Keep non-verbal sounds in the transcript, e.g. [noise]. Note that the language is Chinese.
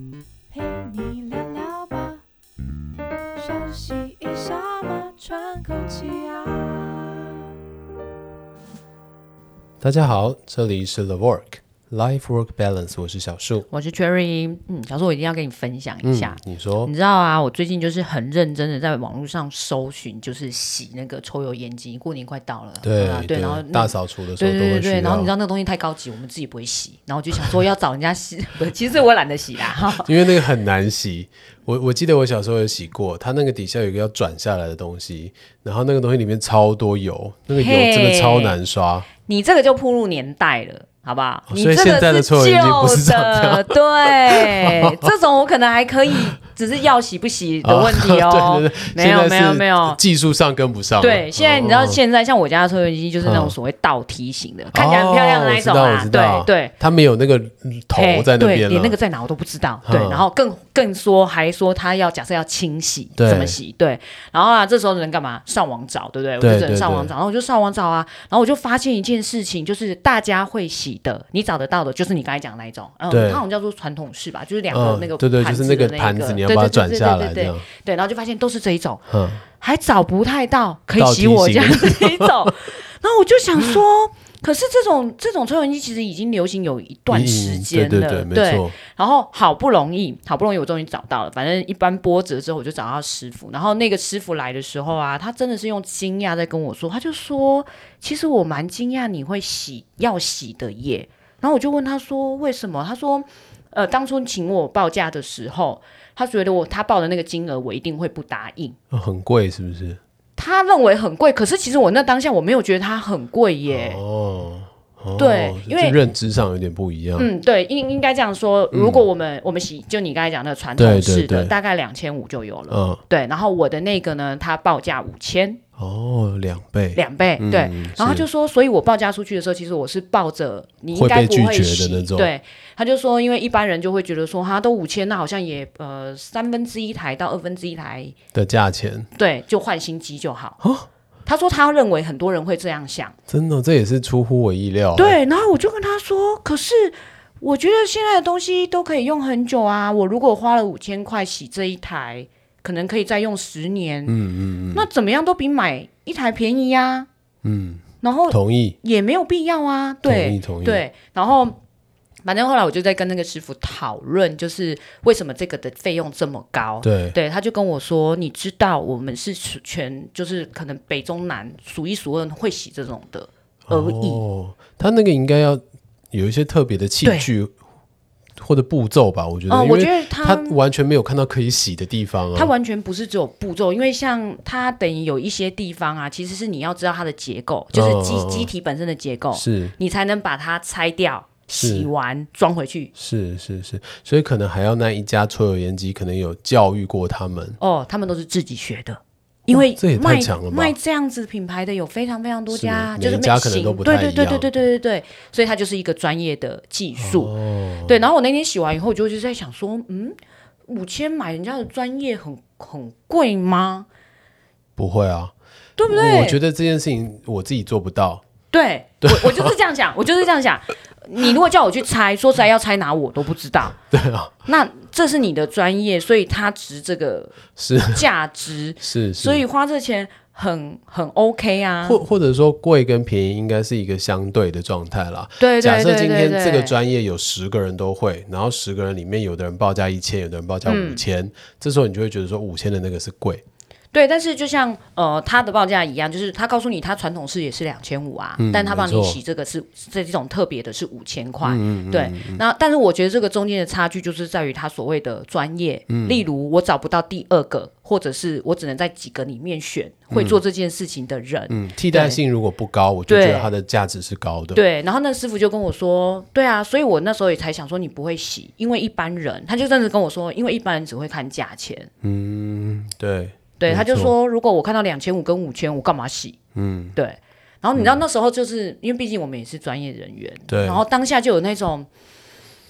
陪你聊聊吧，休息一下嘛，喘口气啊。大家好，这里是 The Work Life Work Balance，我是小树。我是 Cherry，嗯，小时候我一定要跟你分享一嗯下。，你说你知道啊，我最近就是很认真的在网络上搜寻，就是洗那个抽油烟机，过年快到了，对啊、对，然后那大。扫除的时候对都对对会需对，然后你知要，道那个东西太高级，我们自己不会洗，然后我就想说要找人 [laughs] 家洗，不是，其实我懒得洗啦， [laughs] 哈，因为那个很难洗。我我记得我小时候有洗过，它那个底下有一个要转下来的东西，然后那个东西里面超多油，那个油嘿真的超难刷。你这个就铺入年代了，好不好？哦你所以这现在的个抽油是烟机不是旧长这的，对，这种我可能还可以，只是要洗不洗的问题 [laughs] 哦对对对，，没有现在没有是没有，技术上跟不上了。对，现在你知道哦现在像我家的抽油烟机就是那种嗯所谓倒梯型的，看起来很漂亮的那一种哦我啊知，道我对知道对。它没有那个嗯头嘿在那对边了，连那个在哪我都不知道。对，嗯然后更更说还说他要假设要清洗，对怎么洗？对，然后啊，这时候能干嘛？上网找，对不对？我对就只能对上网对找，然后我就上网找啊，然后我就发现一件事情，就是大家会洗的，你找得到的，就是你刚才讲的那一种，嗯，对它好像叫做传统式吧，就是两个嗯那个对对，就盘是子那个的那一盘子，你要对把它对对转对下对来，对这样，对，然后就发现都是这一种，嗯，还找不太到可以到洗我提醒家 [laughs] 这一种，然后我就想说，可是这种这种抽油烟机其实已经流行有一段嗯时间对了，对对，没错，然后好不容易，好不容易我终于找到了，反正一般波折之后我就找到师傅，然后那个师傅来的时候啊，他真的是用惊讶在跟我说，他就说，其实我蛮惊讶你会洗要洗的耶，然后我就问他说为什么，他说。呃，当初请我报价的时候，他觉得我他报的那个金额我一定会不答应，哦很贵是不是？他认为很贵，可是其实我那当下我没有觉得它很贵耶。哦，哦对这因为认知上有点不一样。嗯，对，应应该这样说。如果我们、我们洗，就你刚才讲的传对对统式的，嗯对大概两千五就有了。嗯，对，然后我的那个呢，它报价五千，哦，两倍，两倍。嗯对，然后他是就说，所以我报价出去的时候，其实我是抱着你应会该被不拒会绝的洗那种对，他就说，因为一般人就会觉得说，哈，都五千，那好像也呃三分之一台到二分之一台的价钱，对，就换新机就好。啊他说他认为很多人会这样想。真的这也是出乎我意料。，对，然后我就跟他说，可是我觉得现在的东西都可以用很久啊，我如果花了五千块洗这一台，可能可以再用十年，嗯嗯嗯，那怎么样都比买一台便宜呀、啊，嗯，然后同意，也没有必要啊，同对，意，同意。，对，然后反正后来我就在跟那个师傅讨论，就是为什么这个的费用这么高。对对，他就跟我说，你知道我们是全全就是可能北中南数一数二会洗这种的而已。哦，他那个应该要有一些特别的器对具或者步骤吧，我觉哦得，，因我觉为得他他完全没有看到可以洗的地方它啊。完全不是只有步骤，因为像它等于有一些地方啊，其实是你要知道它的结构，就是机、哦哦哦机体本身的结构，是你才能把它拆掉、是洗完装回去。是是是，所以可能还要那一家抽油烟机可能有教育过他们。哦，他们都是自己学的，因为这也太卖强了吧卖这样子品牌的有非常非常多家，是就是每一家类可能型都不对太对一对样对对对对对，所以它就是一个专业的技术。哦对，然后我那天洗完以后，我就就在想说，嗯，五千买人家的专业很很贵吗？不会啊，对不对？我觉得这件事情我自己做不到。对，我我就是这样想，我就是这样想。你如果叫我去猜，说实在要猜哪我都不知道。对啊，那这是你的专业，所以它值这个 [laughs] 是价 [laughs] 值，是是。所以花这钱很很 OK 啊。或或者说贵跟便宜应该是一个相对的状态啦。对对对假设今天对对这个专业有十个人都会，然后十个人里面有的人报价一千，有的人报价嗯五千、这时候你就会觉得说五千的那个是贵，对，但是就像呃他的报价一样，就是他告诉你他传统式也是两千五啊，但他帮嗯没你错嗯洗这个是这这种特别的是五千块。对，那但是我觉得这个中间的差距就是在于他所谓的专业，嗯例如我找不到第二个，或者是我只能在几个里面选会做这件事情的人。嗯，替代性如果不高，我就觉得对它的价值是高的。对，然后那个师傅就跟我说，对啊，所以我那时候也才想说你不会洗，因为一般人，他就真的跟我说，因为一般人只会看价钱，对对，没他就错说如果我看到两千五跟五千，我干嘛洗？嗯，对。然后你知道那时候就是、因为毕竟我们也是专业人员，嗯对然后当下就有那种，